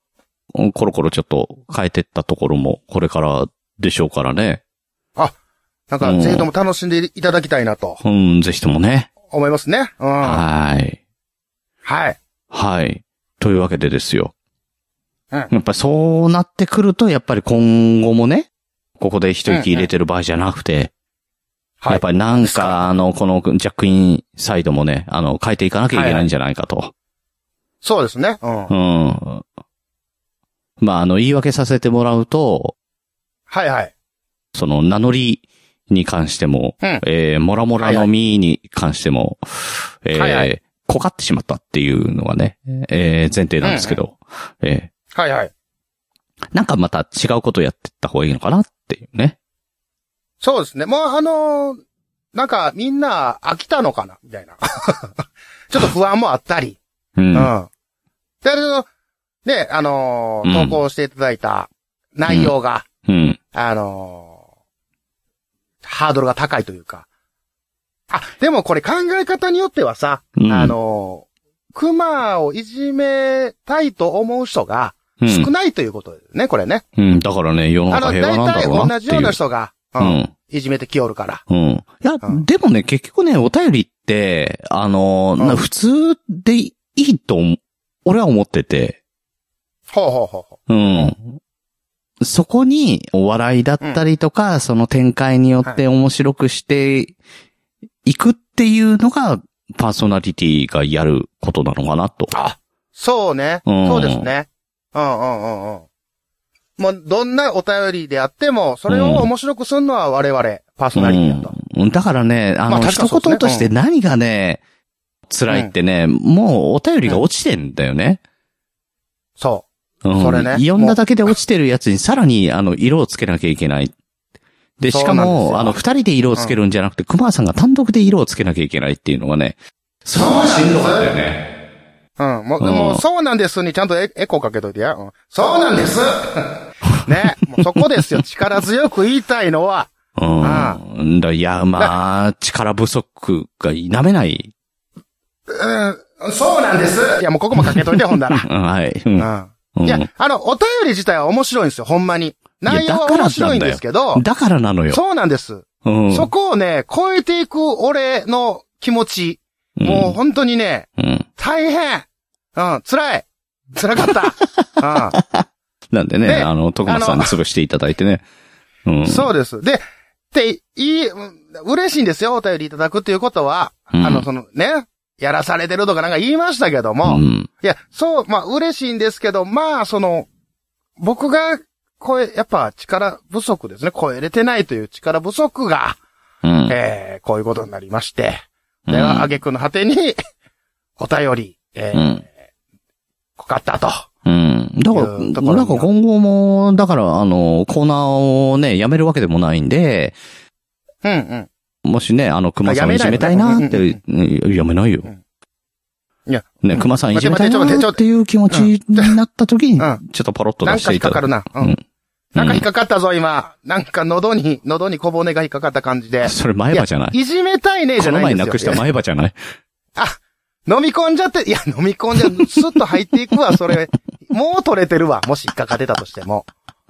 うんコロコロちょっと変えてったところも、これからでしょうからね。なんか、ぜひとも楽しんでいただきたいなとうん、ぜひともね。思いますね。うん。ははーい。い。はい。というわけでですよ。うんやっぱりそうなってくると、やっぱり今後もね、ここで一息入れてる場合じゃなくて、はやっい。ぱりなんか、あの、このジャックインサイドもね、あの、変えていかなきゃいけないんじゃないかと。そうですね。うん。はいうん。まあ、あの、言い訳させてもらうと、はい。その、名乗りに関しても、うんえー、モラモラのみに関しても、えー、はいはこかってしまったっていうのがね、えー、前提なんですけど、えはいはい。ー、なんかまた違うことやってった方がいいのかなっていうね。そうですね。もうあのーなんかみんな飽きたのかなみたいな。 ちょっと不安もあったり。うん。うん。うん。で、あのね、あのうーん投稿していただいた内容が、あのーハードルが高いというか。あ、でもこれ考え方によってはさ、うんあのークマをいじめたいと思う人がう少ん。ないということですね、これね。うん。だからね、世のあの、中大平和なんだ体ろうな同ってじよういなう。人が、ううんん。いじめてきおるから。うん。いや、うんでもね、結局ね、お便りって、あの、うんな普通でいいと思う、俺は思ってて、ほうほうほうほうん。そこに、お笑いだったりとか、その展開によって面白くしていくっていうのが、パーソナリティがやることなのかなと。う。そうね。うんそうですね。うんうんうんうん。もう、どんなお便りであっても、それを面白くするのは我々、パーソナリティだと。うん。だからね、あの、まあ確か一にそうですね言として何がね、辛いってね、もうお便りが落ちてんだよね。そうん、それね読んだだけで落ちてるやつにさらに、あの、色をつけなきゃいけない。で、しかそうなんですも、よあの、二人で色をつけるんじゃなくて、熊さんが単独で色をつけなきゃいけないっていうのがね。そうしんどかったよね。う。うん。もう、うんもうそうなんですにちゃんとエエコーかけといてや。うん、そうなんですね。もうそこですよ。力強く言いたいのは。うん。だいや、まあ、力不足が否めない。うん、そうなんですいや、もうここもかけといて、ほんなら。うんはい。うんうん。いやうん、あの、お便り自体は面白いんですよ、ほんまに。内容は面白いんですけど、だからなのよ。そうなんです。うん。そこをね、超えていく俺の気持ち、うんもう本当にね、うん。大変うん、辛い辛かった、 なんでね、であの、徳松さんに潰していただいてね。うん。うん、そうです。で、って、いい、うん嬉しいんですよ、お便りいただくっていうことは、うんあの、そのね、やらされてるとかなんか言いましたけどうも、ん。いや、そう、まあ、嬉しいんですけど、まあ、その、僕が、声、やっぱ力不足ですね。超えれてないという力不足が、うん。えー、こういうことになりまして。うんでは、挙句の果てに、お便り、えうー、ん。濃かったと。うん。だから、いうところになんか今後も、だから、あの、コーナーをね、やめるわけでもないんで、うんうん。もしね、あの、熊さんあをいやめなじいめたいなって、うんうんやめないよ。いや、ね、うん熊さんいじめたいな待って待ーっってていう気持ちになった時に、うんちょっとパロッとなん出しかて引いっかたかるだな。ううんん。なんか引っうかかったぞ、今。なんか喉に、喉に小骨が引っかかった感じでん。。それ前歯じゃないいやいじめたいね、こじのゃない前んなですよ。くした前歯じゃないあ、飲み込んじゃって、いや、飲み込んじゃう、スッと入っていくわ、そ れ。もう取れてるわ、もし引っかかってたとしても。